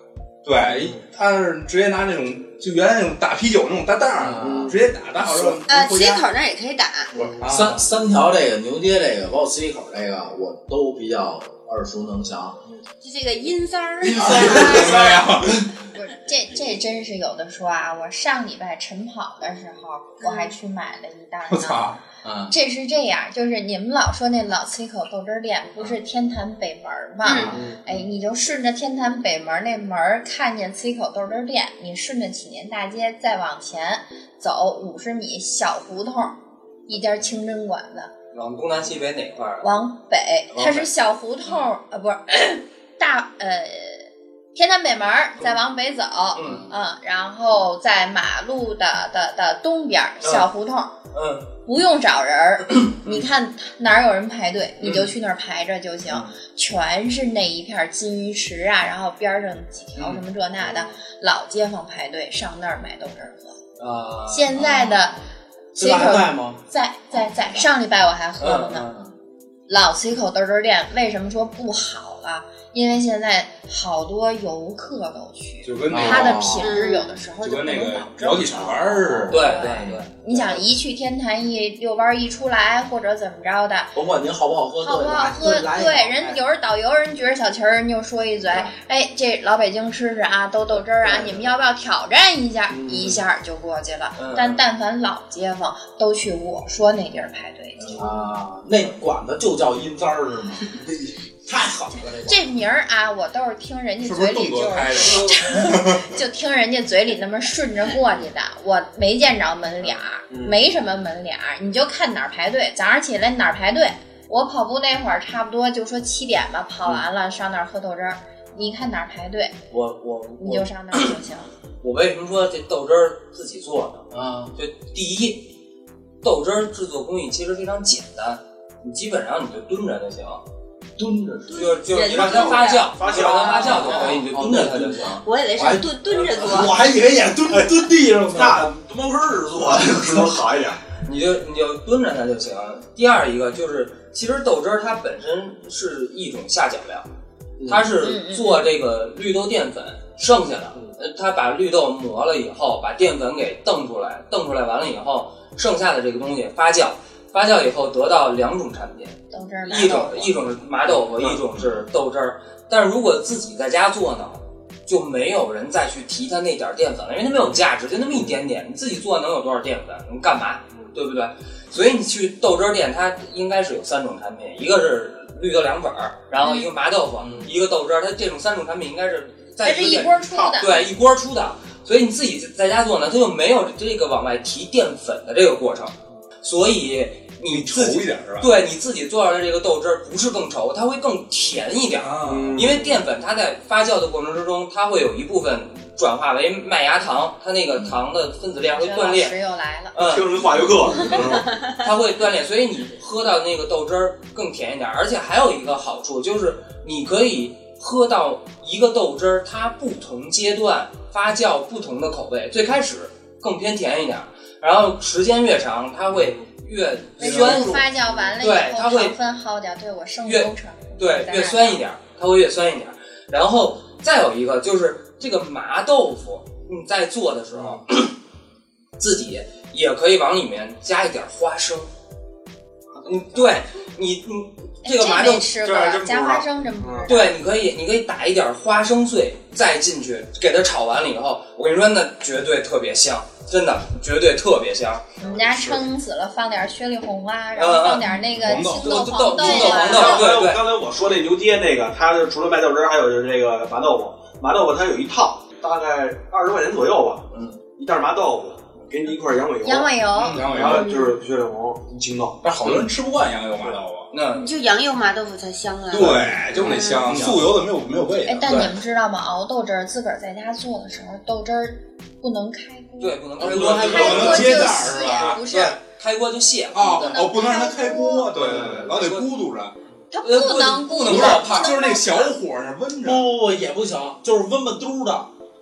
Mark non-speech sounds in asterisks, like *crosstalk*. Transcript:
对，他是直接拿那种就原来那种打啤酒那种大袋儿，嗯直接打打好之后呃，您回七家。口那儿也可以打。啊三三条这个牛街这个，包括四季口这个，我都比较耳熟能详。就这个阴三儿，不是，这这真是有的说啊！我上礼拜晨跑的时候，我还去买了一袋我呢。操！嗯，这是这样，就是你们老说那老七口豆汁儿店不是天坛北门儿吗？嗯哎，你就顺着天坛北门儿那门儿看见七口豆汁儿店，你顺着祈年大街再往前走五十米小胡同儿，一家清真馆子。往东南西北哪块儿？往北，往北 *coughs* 它是小胡同儿，呃，不是大呃天坛北门儿再往北走，嗯嗯，然后在马路的的的东边儿嗯小胡同，嗯不用找人儿，你看哪儿有人排队，你就去那儿排着就行。嗯全是那一片金鱼池啊，然后边上几条什么这那嗯的，老街坊排队上那儿买豆汁儿喝。啊，现在的是辣在吗？在在在上礼拜我还喝了嗯呢。嗯老随口豆汁儿店为什么说不好了？因为现在好多游客都去，就跟那它个的品质有的时候就不跟那能个保证聊起小孩儿似的，对对对，你想一去天坛一遛弯儿一出来，或者怎么着的，甭管您好不好喝，好不好喝？对来一碗对，人有人导游，人举着小旗儿，人就说一嘴，哎，这老北京吃吃啊，豆豆汁儿啊，你们要不要挑战一下？嗯一下就过去了嗯。但但凡老街坊都去我说那地儿排队去。啊，那馆子就叫阴三儿是吗？太狠了，这个这名儿啊，我都是听人家是不是嘴动里就作开的？就听人家嘴里那么顺着过去的，我没见着门脸儿，嗯没什么门脸儿，你就看哪儿排队。早上起来哪儿排队，我跑步那会儿差不多就说七点吧，跑完嗯了上那儿喝豆汁儿。你看哪儿排队，我我你就我上那儿就行。我为什么说这豆汁儿自己做呢？啊，就第一，豆汁儿制作工艺其实非常简单，你基本上你就蹲着就行，蹲着吃。就就你让它发酵，发酵就让它发酵就可以，哎你就蹲着它就行。我以为是蹲蹲着做，哦我还以为也蹲哎蹲地上呢，那猫坑儿做的是不是好一点？你就你就蹲着它就行。第二一个就是，其实豆汁儿它本身是一种下脚料，它是做这个绿豆淀粉剩下的，呃它把绿豆磨了以后，把淀粉给瞪出来，瞪出来完了以后，剩下的这个东西发酵，发酵以后得到两种产品，豆汁儿麻一种豆嗯腐一种是麻豆腐，一种是豆汁儿。但如果自己在家做呢，就没有人再去提它那点儿淀粉了，因为它没有价值，就那么一点点。你自己做能有多少淀粉？你干嘛？嗯对不对？所以你去豆汁儿店，它应该是有三种产品，一个是绿豆凉粉儿，然嗯后一个麻豆腐，一个豆汁儿。它这种三种产品应该是在它是一锅出的，对，一锅出的。所以你自己在家做呢，它就没有这个往外提淀粉的这个过程，所以你稠自己一点是吧？对你自己做出来的这个豆汁儿不是更稠，它会更甜一点儿，啊，因为淀粉它在发酵的过程之中，它会有一部分转化为麦芽糖，它那个糖的分子量会这断老裂，师又来了。嗯，听着跟化学课似的，是吧它会断裂，所以你喝到那个豆汁儿更甜一点儿。而且还有一个好处就是，你可以喝到一个豆汁儿，它不同阶段发酵不同的口味，最开始更偏甜一点儿，然后时间越长，它会越那酸豆腐发酵完了对以它后，会糖分耗掉，对我生越工程。对，越酸一点儿，它会越酸一点儿。然后再有一个就是这个麻豆腐，你在做的时候，自己也可以往里面加一点花生。嗯，对你，你哎这个麻豆哎没吃过这还真不知道夹花生，真不知道。对，你可以，你可以打一点花生碎，再进去给它炒完了以后，我跟你说，那绝对特别香，真的绝对特别香。我们家撑死了，放点雪里红啊，然后放点那个嗯嗯青黄豆豆、黄青豆黄啊，豆刚才对我对刚才我说那牛街那个，它除了卖豆汁儿，还有就是这个麻豆腐。麻豆腐它有一套，大概二十块钱左右吧。嗯，一袋麻豆腐，给你一块羊尾油，羊尾油。嗯，羊然后油，就是血里红、青豆。但好多人吃不惯羊油麻豆腐。那就羊油麻豆腐才香啊。对，就那香，素油的没有没有味嗯哎，道。但你们知道吗？熬豆汁儿，自个儿在家做的时候，豆汁儿不能开锅，对，不能哦开不锅，能开开锅锅就接袋儿死是吧也不是对，，开锅就泄了。啊，对哦，不能让它开锅，对对对，老得咕嘟着，它呃不能不不能不能是冒泡，就是那小火上温不着，不不也不行，就是温巴嘟的，